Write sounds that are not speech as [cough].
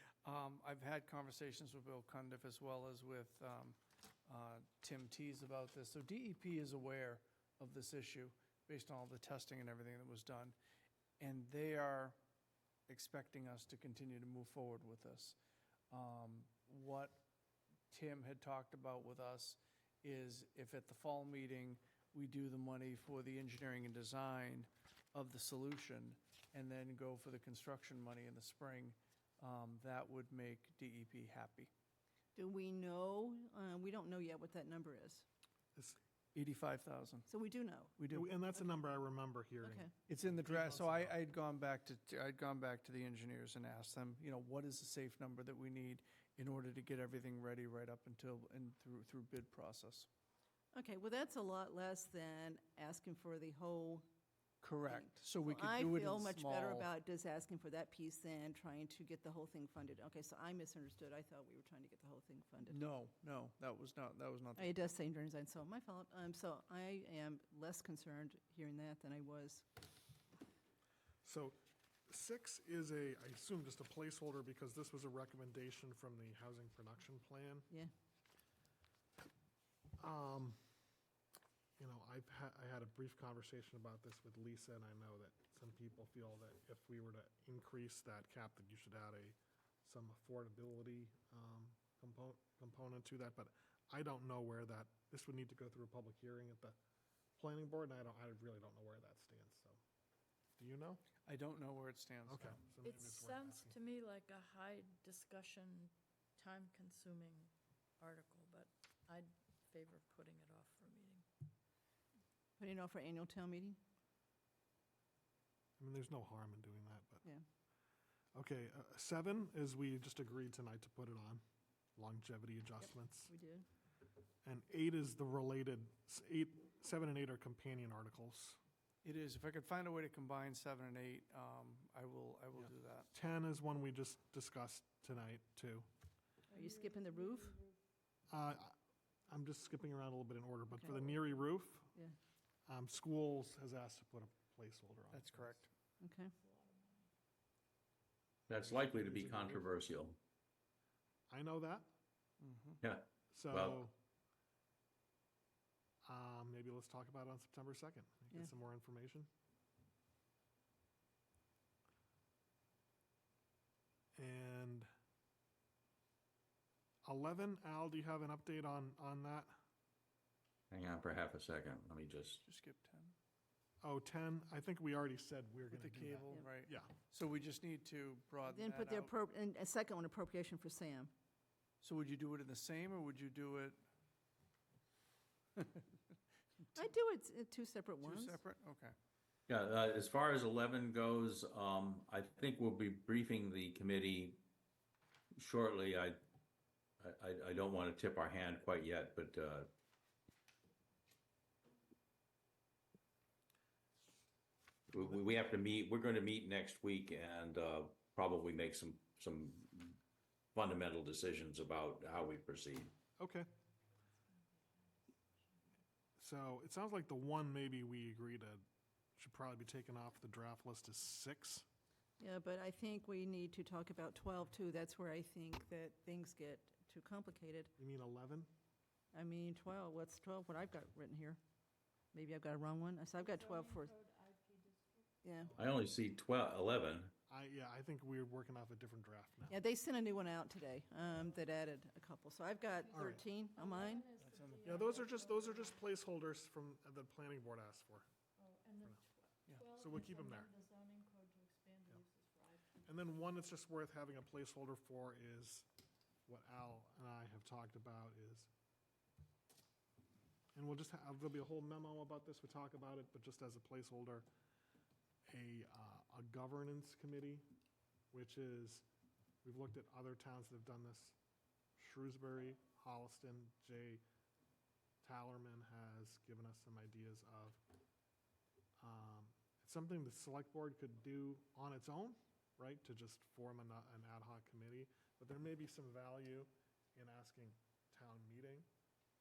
um, I've had conversations with Bill Cundiff as well as with um, uh, Tim Tees about this. So DEP is aware of this issue based on all the testing and everything that was done. And they are expecting us to continue to move forward with this. Um, What Tim had talked about with us is if at the fall meeting, we do the money for the engineering and design of the solution and then go for the construction money in the spring, um, that would make DEP happy. Do we know, uh, we don't know yet what that number is. It's- 85,000, So we do know. we do. And that's a number I remember Okay. hearing. It's in the Three draft, so months I, I had gone back to, I'd gone back to the engineers and asked them, you know, what is the safe number that we need in order to get everything ready right up until, and through, through bid process? Okay, well, that's a lot less than asking for the whole. Correct, so we Well, could do it in small. I feel much better about just asking for that piece than trying to get the whole thing funded. Okay, so I misunderstood. I thought we were trying to get the whole thing funded. No, no, that was not, that was not, the- It does say engineering design, so my fault. Um, So I am less concerned hearing that than I was. So six is a, I assume just a placeholder because this was a recommendation from the housing production plan. Um, Yeah, You know, I've had, I had a brief conversation about this with Lisa and I know that some people feel that if we were to increase that cap, that you should add a, some affordability, um, component, component to that, but I don't know where that, this would need to go through a public hearing at the planning board and I don't, I really don't know where that stands, so. Do you know? I don't know where it stands. Okay. so maybe It it's worth sounds asking. to me like a high discussion, time-consuming article, but I'd favor putting it off for a meeting. putting it off for annual town meeting? I mean, there's no harm in doing that, but, Yeah. okay, uh, seven is we just agreed tonight to put it on, longevity adjustments. We did. And eight is the related, s- eight, seven and eight are companion articles. It is, if I could find a way to combine seven and eight, um, I will, I will Yeah. do that. 10 is one we just discussed tonight, too. Are you skipping the roof? Uh, I- I'm just skipping around a little bit in order, but for the Okay. Neary roof, Yeah, um, schools has asked to put a placeholder on. That's it. correct. okay. That's likely to be controversial. I know that, Mm-hmm. Yeah, so, Well- um, maybe let's talk about it on September 2nd. Yeah. Get some more information. And 11, Al, do you have an update on, on that? hang on for half a second. Let me just, Just skip 10 Oh, 10, I think we already said we were with the going to do that. cable, Yeah. right? Yeah, So we just need to broaden Then that put the, out. appro- and a second one, appropriation for Sam. So would you do it in the same, or would you do it I do it in two separate two [laughs] ones. separate? Okay. yeah, uh, as far as 11 goes, um, I think we'll be briefing the committee shortly. I, I, I- I don't want to tip our hand quite yet, but, uh, we, we we have to meet, we're going to meet next week and, uh, probably make some, some fundamental decisions about how we proceed. okay. So it sounds like the one maybe we agreed to should probably be taken off the draft list is 6. Yeah, but I think we need to talk about 12, too. That's where I think that things get too complicated. You mean 11? I mean, 12, what's 12, what I've got written here? Maybe I've got a wrong one. So I've got 12 for, yeah. I only see 12, 11. I, yeah, I think we're working off a different draft now. Yeah, they sent a new one out today um, that added a couple. So I've got 13 on mine. Yeah, those are just, those are just placeholders from, that the planning board asked for. Oh, And then Yeah. twelve. So we'll keep 'em there. The zoning code to expand the uses for IP. And then one that's just worth having a placeholder for is what Al and I have talked about is, and we'll just have, there'll be a whole memo about this, we talk about it, but just as a placeholder, a, uh, a governance committee, which is, we've looked at other towns that have done this. Shrewsbury, Holliston, Jay Tallerman has given us some ideas of, um, it's something the select board could do on its own, right, to just form an, uh, an ad hoc committee, but there may be some value in asking town meeting